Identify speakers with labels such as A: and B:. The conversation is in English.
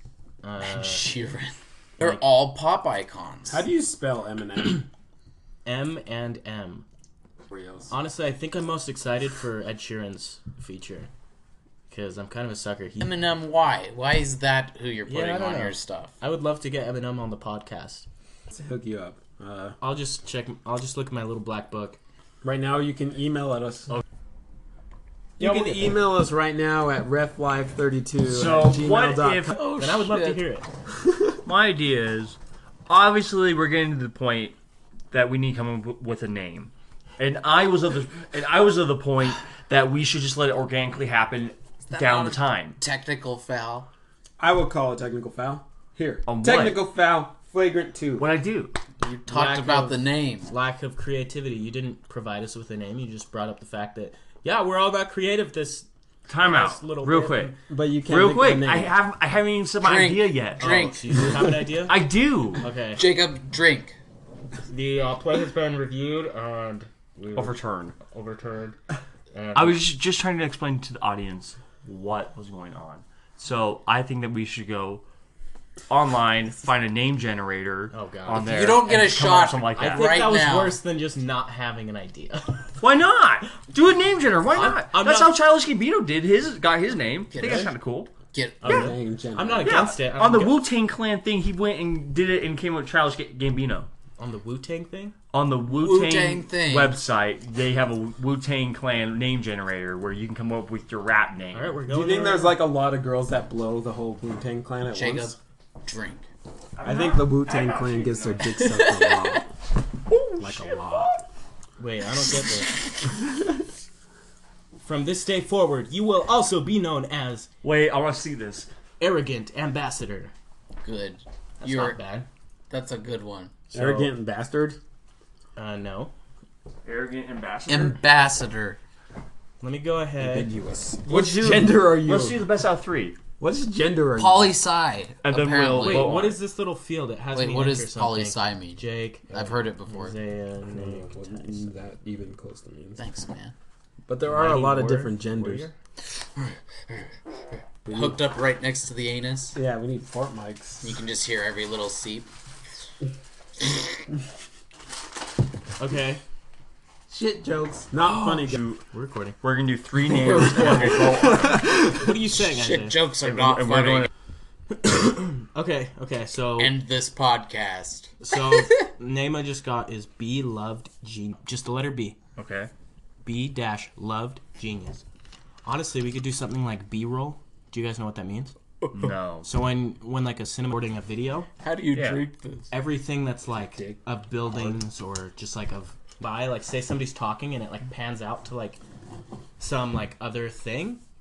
A: uh,
B: Pink, Sheeran. They're all pop icons.
C: How do you spell Eminem?
A: M and M.
C: Reels.
A: Honestly, I think I'm most excited for Ed Sheeran's feature because I'm kind of a sucker. He,
B: Eminem, why? Why is that who you're
A: Yeah, I
B: putting
A: don't
B: on
A: know.
B: your stuff?
A: I would love to get Eminem on the podcast.
C: Let's hook you up. Uh,
A: I'll just check. I'll just look at my little black book.
C: right now, you can email at us. You
A: Yeah,
C: can
A: well-
C: email us right now at reflive32
D: So
C: at
D: what if?
C: gmail.com.
A: And I would love to hear it.
D: My idea is, obviously, we're getting to the point that we need to come up w- with a name, and I was of the, and I was of the point that we should just let it organically happen down the
B: not a-
D: time.
B: Technical foul.
C: I will call a technical foul. Here.
D: On what?
C: technical foul, flagrant 2.
D: Oh, What I do?
B: You talked
A: Lack
B: about
A: of- Oh,
B: the name.
A: Lack of creativity. You didn't provide us with a name. You just brought up the fact that yeah, we're all about creative. This
D: Timeout.
A: Nice little
D: Real
A: bit.
D: quick.
C: But you can't
D: Real
C: think
D: quick.
C: of a
D: I
C: name.
D: have I haven't even said my
B: Drink.
D: idea yet.
B: Drink.
A: so Oh, you have an idea?
D: I do.
A: Okay.
B: Jacob, drink.
A: The uh, play has been reviewed and we were
D: Overturn.
A: overturned.
D: I was ju- just trying to explain to the audience what was going on. So I think that we should go online, find a name generator
A: Oh, God.
D: on
A: If
D: there.
B: you don't get
D: and
B: a
D: just come up with
B: shot,
D: something like
A: I
D: that.
A: think
B: Right
A: that was
B: now.
A: worse than just not having an idea.
D: Why not? Do a name generator. Why not?
A: I'm
D: That's
A: not-
D: how Childish Gambino did his. Got his name. I think that's
B: it?
D: kind of cool.
B: Get
C: Dang, Jenna.
A: I'm not
D: Yeah.
A: against it. I'm
D: On the
A: aga-
D: Wu Tang Clan thing, he went and did it and came up with Childish Ga- Gambino.
A: on the Wu Tang thing.
D: on the Wu Tang
B: Wu-Tang thing.
D: website, they have a Wu Tang Clan name generator where you can come up with your rap name.
A: All right, we're
C: Do
A: going.
C: you think
A: there.
C: there's like a lot of girls that blow the whole Wu Tang Clan at
B: Jacob,
C: once?
B: drink.
C: I think Oh, the Wu Tang Clan gets their dick sucked a lot. like a lot.
A: Wait, I don't get this. From this day forward, you will also be known as
D: Wait, I want to see this.
A: arrogant ambassador.
B: Good.
A: It's
B: You're
A: not bad.
B: that's a good one.
C: Arrogant bastard.
A: Uh, no.
D: Arrogant ambassador.
B: Ambassador.
A: Let me go ahead.
C: Ambiguous.
D: Let's do-
C: gender are you?
D: Let's do the best out of three.
C: What is gender are you?
B: Poli sci.
D: And then we'll-
B: apparently.
A: Wait,
D: Go
A: what
D: on.
A: is this little field? It has
B: Wait,
A: me
B: what
A: enter
B: does poli
A: something.
B: sci mean?
A: Jake.
B: I've heard it before.
A: Isaiah, Nick.
B: Mm.
C: Wasn't that even close to means.
B: Thanks, man.
C: But there are a
A: Mighty
C: lot of
A: warrior-
C: different genders.
A: warrior?
B: Hooked up right next to the anus.
C: Yeah, we need fart
B: You
C: mics.
B: can just hear every little seep.
A: Okay,
C: Shit jokes. Not funny. Guys.
A: we're recording.
D: We're gonna do three names. and we're gonna go on.
A: What are you saying, Isaiah?
B: Shit jokes are
D: And
B: not
D: we're
B: funny.
D: going
A: Okay, okay, so
B: End this podcast.
A: so name I just got is B loved genius. Just the letter B.
D: okay.
A: B dash loved genius. Honestly, we could do something like B roll. Do you guys know what that means?
D: No.
A: So when when like a cinema recording a video,
B: How do you
D: Yeah.
B: drink this?
A: everything that's like of buildings or just like of by like say somebody's talking and it like pans out to like some like other thing.